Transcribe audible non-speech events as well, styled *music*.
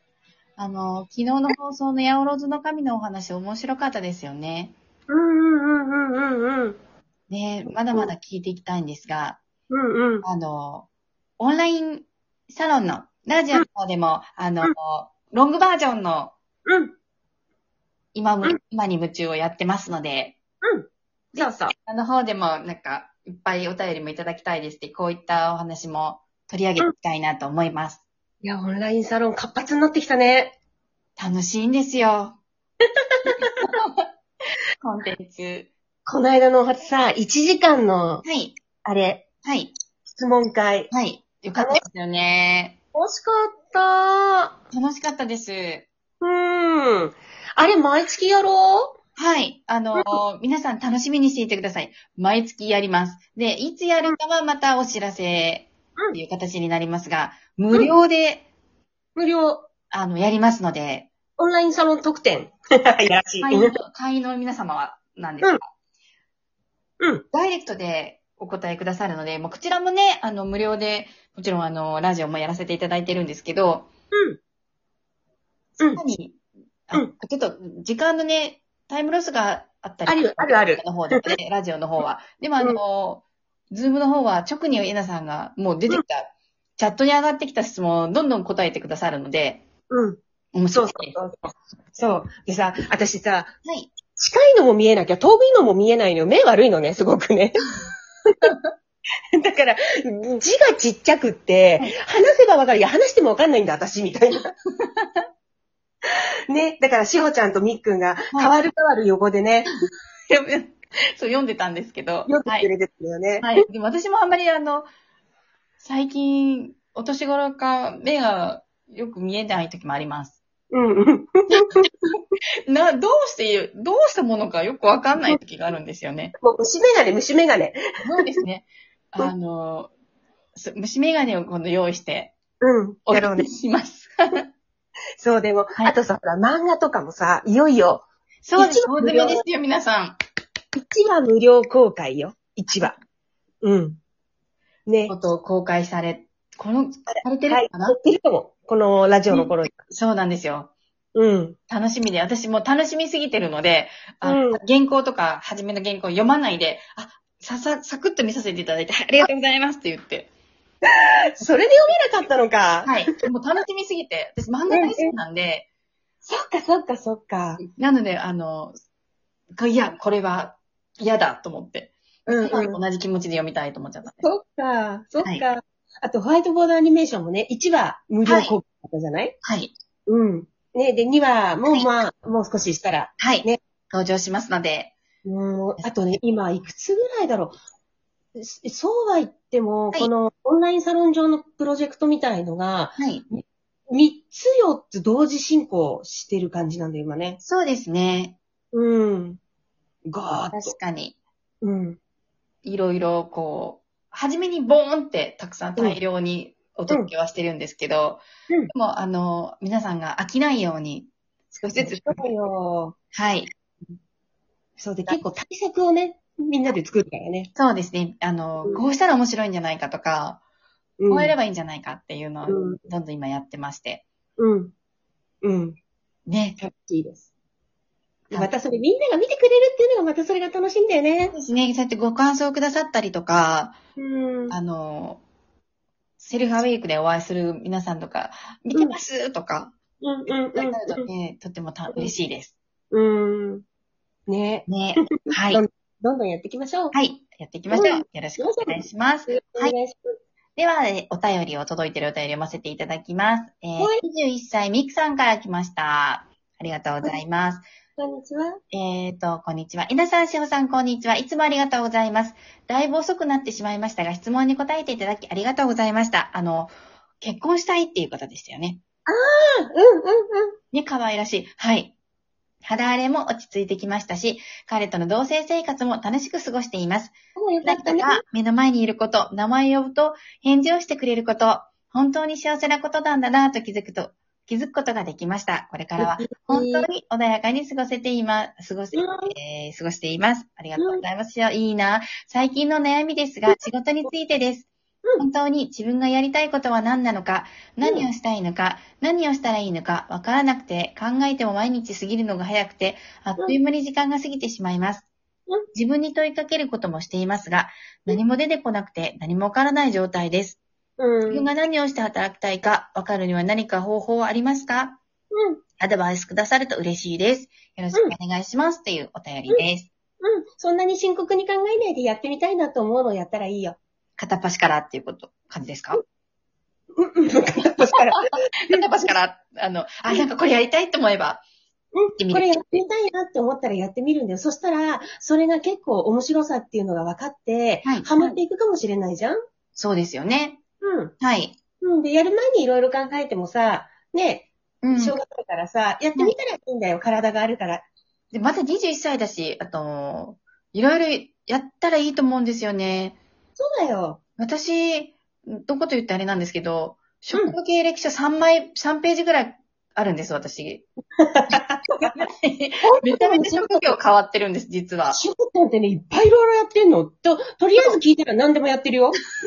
あの、昨日の放送のヤオロズの神のお話面白かったですよね。うんうんうんうんうん。ねまだまだ聞いていきたいんですが、うんうん。あの、オンラインサロンのラジオの方でも、あのうん、ロングバージョンのうん。今もうん今に夢中をやってますので、そうそう。あの方でも、なんか、いっぱいお便りもいただきたいですって、こういったお話も取り上げていきたいなと思います。いや、オンラインサロン活発になってきたね。楽しいんですよ。コンテンツ。この間のお初さ、1時間はの、い。あれ、はい。質問会。はい。よかったですよね。惜しかった楽しかったです。うん。あれ、毎月やろはい。あのー皆さん楽しみにしていてください。毎月やります。で、いつやるかはまたお知らせっていう形になりますが、無料で、う無料、あの、やりますので、オンラインサロン特典。 *laughs* いやらし会員の会員の皆様は、なんですが、うん。ダイレクトでお答えくださるので、もうこちらもね、あの、無料で、もちろんあの、ラジオもやらせていただいてるんですけど、うん。うんさ。らに、あうんちょっと、時間のね、タイムロスがあったり。あるよあるあるの方でね、ラジオの方は。でもあの、ズームの方は直にえなさんが、もう出てきた、チャットに上がってきた質問をどんどん答えてくださるので、うん。面そ白ういそでうす。そう。そう。でさ、私さ、はい。近いのも見えなきゃ、遠いのも見えないのよ。目悪いのね、すご *laughs* くね。だから、字がちっちゃくって、話せばわかる。いや、話してもわかんないんだ、私、みたいな。ね、だから、しほちゃんとみっくんが、い変わる変わる横でね、そう、読んでたんですけど。よくはいくれてたよね。はい。でも私もあんまりあの、最近、お年頃か、目がよく見えない時もあります。うんうん。な、どうして、どうしたものかよくわかんない時があるんですよね。もう、虫眼鏡、虫眼鏡。 *laughs* そうですね。あの、す虫眼鏡を今度用意して、うん。おやろう届ねけ。します。そう、でも、はいあとさ、ほら、漫画とかもさ、いよいよ、そうです。一大番詰めですよ、皆さん。 1話無料公開よ。1話。うん。ね。ことを公開され、この、されてはるい、かな、やってるかも。このラジオの頃に。そうなんですよ。うん。楽しみで、私もう楽しみすぎてるので、あのうん原稿とか、初めの原稿読まないで、あ、ささ、サクッと見させていただいて、 *laughs* はいありがとうございますって言って。それで読めなかったのか。はい。もう楽しみすぎて、私漫画大好きなんで、そっかそっかそっか。なので、あの、いや、これは嫌だと思って、うんうん。同じ気持ちで読みたいと思っちゃったんでそっか、そっか。はあと、ホワイトボードアニメーションもね、1話無料公開だったじゃない、す。はい。うん。ね、で、2話もまあ、もう少ししたら。はい。ね登場しますので、うん、あとね、今、いくつぐらいだろう。そそうは言っても、はいこのオンラインサロン上のプロジェクトみたいのが、はい。 3つ4つ同時進行してる感じなんだよ、今ね。そうですね。うん。ガーッと。確かに、うん。いろいろこう、初めにボーンってたくさん大量にお届けはしてるんですけど、うんうんでも、あの、皆さんが飽きないように、少しずつ、そうよ。はい。そうで、結構対策をね、みんなで作るからね。そうですね。あの、うんこうしたら面白いんじゃないかとか、うんこうやればいいんじゃないかっていうのを、うんどんどん今やってまして。うん。うん。ね。楽しいです。はいまたそれみんなが見てくれるっていうのがまたそれが楽しいんだよねそう。ですね。そうやってご感想をくださったりとか、うん。あの、セルフアウェイクでお会いする皆さんとか、見てますとか、うんうんいただけるとね、とってもた嬉しいです。うん。うん。ね *laughs* ね。はい。どんどんどんやっていきましょう。はい。やっていきましょうう。んよろしくお願いします。お願いします。では、えーお便りを届いているお便りを読ませていただきます。えーは21歳ミクさんから来ました。ありがとうございます。こんにちは。えーと、こんにちは。稲さん、しほさん、こんにちは。いつもありがとうございます。だいぶ遅くなってしまいましたが、質問に答えていただきありがとうございました。あの、結婚したいっていう方でしたよね。うんうね、可愛らしい。はい。肌荒れも落ち着いてきましたし、彼との同棲生活も楽しく過ごしています。んうん。よかだっかたね。ら、目の前にいること、名前を呼ぶと、返事をしてくれること、本当に幸せなことなんだなぁと気づくと、気づくことができました。これからは本当に穏やかに過ごせていま、過ごせ、うんえー過ごしています。ありがとうございますよ。いいな。最近の悩みですが、仕事についてです。うん本当に自分がやりたいことは何なのか、何をしたいのか、何をしたらいいのか、わからなくて、考えても毎日過ぎるのが早くて、あっという間に時間が過ぎてしまいますうん。自分に問いかけることもしていますが、何も出てこなくて、何もわからない状態です。う自分ん。が何をして働きたいか、わかるには何か方法はありますかうん。アドバイスくださると嬉しいです。よろしくお願いします。っていうお便りです。うん。そんなに深刻に考えないでやってみたいなと思うのをやったらいいよ。片っ端からっていうこと、感じですかうん、うん、片っ端から。片っ端から、あの、あ、なんかこれやりたいと思えば、うん。これやってみたいなって思ったらやってみるんだよ。そしたら、それが結構面白さっていうのが分かって、はいハマっていくかもしれないじゃんそうですよね。うん。はい。うん。で、やる前にいろいろ考えてもさ、ね、うん。しょうがないからさ、やってみたらいいんだよ。体があるから。でまだ21歳だし、あと、いろいろやったらいいと思うんですよね。そうだよ。私、どこと言ってあれなんですけど、職務経歴書3枚、3ページぐらいあるんです、私。めちゃめちゃ職業変わってるんです、実は。仕事なんてね、いっぱいいろいろやってんの。と、とりあえず聞いたら何でもやってるよ。そ